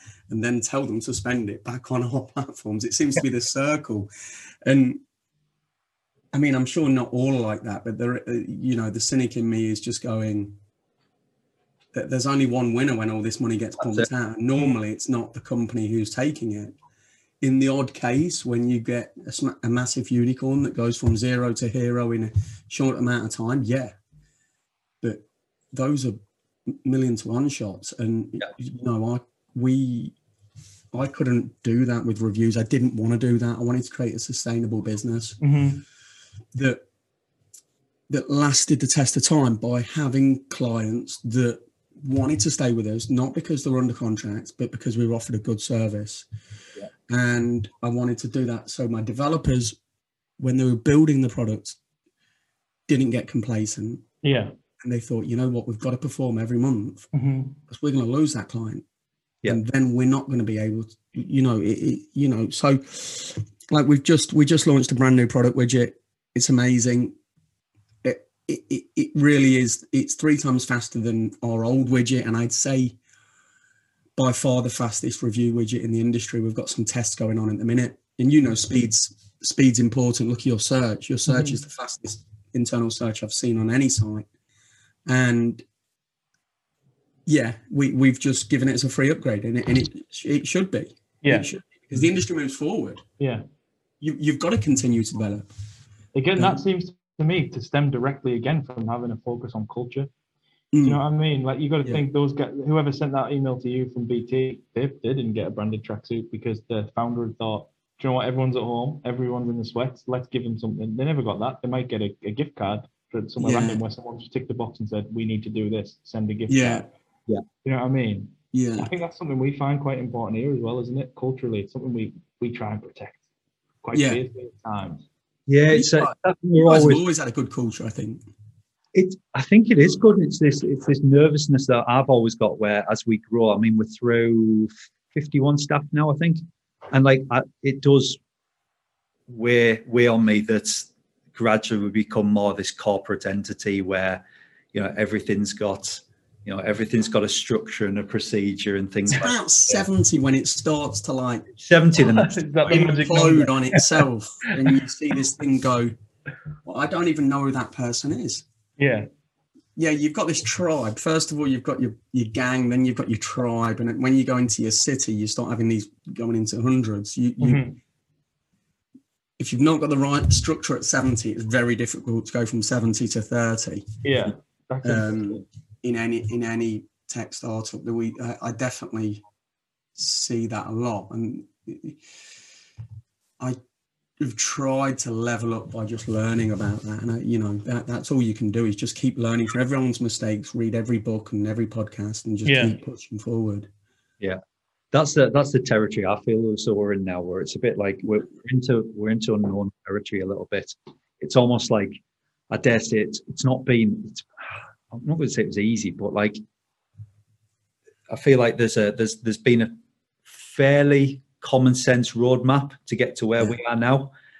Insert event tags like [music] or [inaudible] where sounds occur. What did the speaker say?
and then tell them to spend it back on our [laughs] platforms. It seems to be the circle. And I mean, I'm sure not all are like that, but there, uh, you know, the cynic in me is just going that there's only one winner when all this money gets That's pumped out. Normally, it's not the company who's taking it. In the odd case, when you get a, sma- a massive unicorn that goes from zero to hero in a short amount of time, yeah. But those are million to one shots, and Yeah. you know, I we I couldn't do that with reviews. I didn't want to do that. I wanted to create a sustainable business Mhm. That that lasted the test of time by having clients that wanted to stay with us, not because they were under contract, but because we were offered a good service. Yeah. And I wanted to do that so my developers, when they were building the product, didn't get complacent Yeah. and they thought, you know what, we've got to perform every month Mhm. because we're going to lose that client. Yeah. And then we're not going to be able to, you know, it, it, you know, so like we've just, we just launched a brand new product widget. It's amazing. It, it, it, really is. It's three times faster than our old widget. And I'd say by far the fastest review widget in the industry. We've got some tests going on at the minute. And you know, speed's, speed's important. Look at your search. Your search Mhm. is the fastest internal search I've seen on any site. And yeah, we we've just given it as a free upgrade, and it, and it, it should be. Yeah. It should be, because the industry moves forward. Yeah. You, you've got to continue to develop. Again, that seems to me to stem directly again from having a focus on culture. Mm. You know what I mean? Like you got to Yeah. think those guys, whoever sent that email to you from BT, they, they didn't get a branded tracksuit because the founder thought, do you know what? Everyone's at home, everyone's in the sweats. Let's give them something. They never got that. They might get a, a gift card for somewhere Yeah. random where someone just ticked the box and said, "We need to do this. Send a gift Yeah. card." Yeah. You know what I mean? yeah, I think that's something we find quite important here as well, isn't it? Culturally, it's something we we try and protect quite Yeah. fiercely at times. Yeah, it's a, Right. you we're guys have always always had a good culture, I think. it i think it is good it's this it's this nervousness that i've always got where as we grow i mean we're through 51 staff now i think and like I, it does weigh weigh on me that gradually we become more this corporate entity where you know everything's got you know everything's got a structure and a procedure and things It's like about 70 when it starts to like 70 the [laughs] Is that the implode on itself, and you see this thing go. Well, I don't even know who that person is. Yeah. yeah, you've got this tribe. First of all, you've got your, your gang, then you've got your tribe. And when you go into your city, you start having these going into hundreds. You, you Mhm. If you've not got the right structure at 70, it's very difficult to go from 70 to 30 Yeah. Um, in any in any tech startup. That we, I, I definitely see that a lot. And I have tried to level up by just learning about that. And, I, you know, that, that's all you can do is just keep learning from everyone's mistakes, read every book and every podcast and just Yeah. keep pushing forward. Yeah that's the that's the territory I feel so we're in now, where it's a bit like we're into we're into unknown territory a little bit. It's almost like I dare say it's it's not been. It's, I'm not going to say it was easy, but like I feel like there's a there's there's been a fairly common sense roadmap to get to where Yeah. we are now.